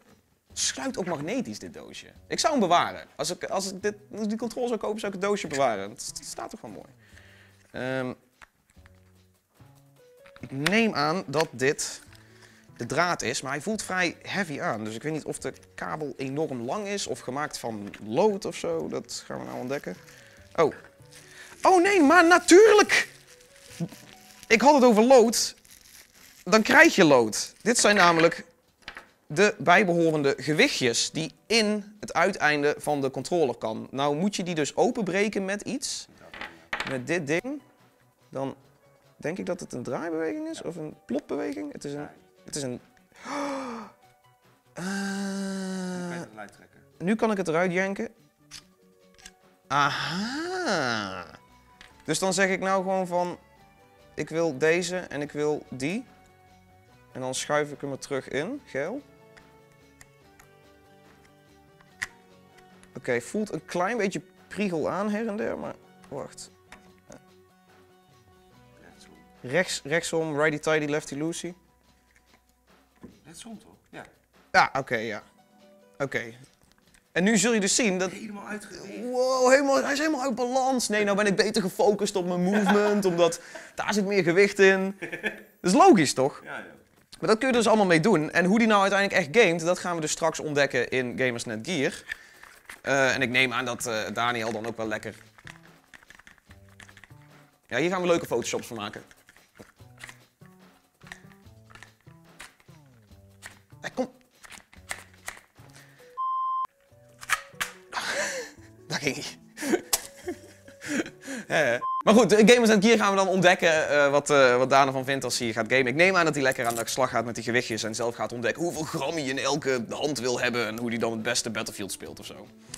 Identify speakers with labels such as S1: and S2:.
S1: Sluit ook magnetisch, dit doosje. Ik zou hem bewaren. Als ik, als ik dit, die controle zou kopen, zou ik het doosje bewaren. Het st- staat toch wel mooi. Ik neem aan dat dit de draad is, maar hij voelt vrij heavy aan. Dus ik weet niet of de kabel enorm lang is of gemaakt van lood of zo. Dat gaan we nou ontdekken. Oh. Oh nee, maar natuurlijk! Ik had het over lood. Dan krijg je lood. Dit zijn namelijk de bijbehorende gewichtjes die in het uiteinde van de controller kan. Nou moet je die dus openbreken met iets. Met dit ding. Dan denk ik dat het een draaibeweging is of een plopbeweging. Het is een... Het is een... Ah, nu kan ik het eruit janken. Aha. Dus dan zeg ik nou gewoon van... Ik wil deze en ik wil die. En dan schuif ik hem er terug in, geel. Oké, voelt een klein beetje priegel aan her en der, maar wacht.
S2: Rechtsom.
S1: Rechts, rechtsom, righty tighty, lefty loosey.
S2: Rechtsom toch? Ja.
S1: Ja, oké, ja. Oké. En nu zul je dus zien dat...
S2: Helemaal uitgegeven.
S1: Wow, helemaal, hij is helemaal uit balans. Nee, nou ben ik beter gefocust op mijn movement, omdat daar zit meer gewicht in. Dat is logisch, toch?
S2: Ja, ja.
S1: Maar dat kun je dus allemaal mee doen. En hoe die nou uiteindelijk echt gamet, dat gaan we dus straks ontdekken in Gamersnet Gear. Eh, en ik neem aan dat eh, Daniel dan ook wel lekker... Ja, hier gaan we leuke photoshops van maken. Hey, kom. Daar ging hij. Maar goed, de Gamers Gear gaan we dan ontdekken eh, wat, eh wat Daan ervan vindt als hij gaat gamen. Ik neem aan dat hij lekker aan de slag gaat met die gewichtjes en zelf gaat ontdekken hoeveel gram hij in elke hand wil hebben en hoe hij dan het beste Battlefield speelt of zo.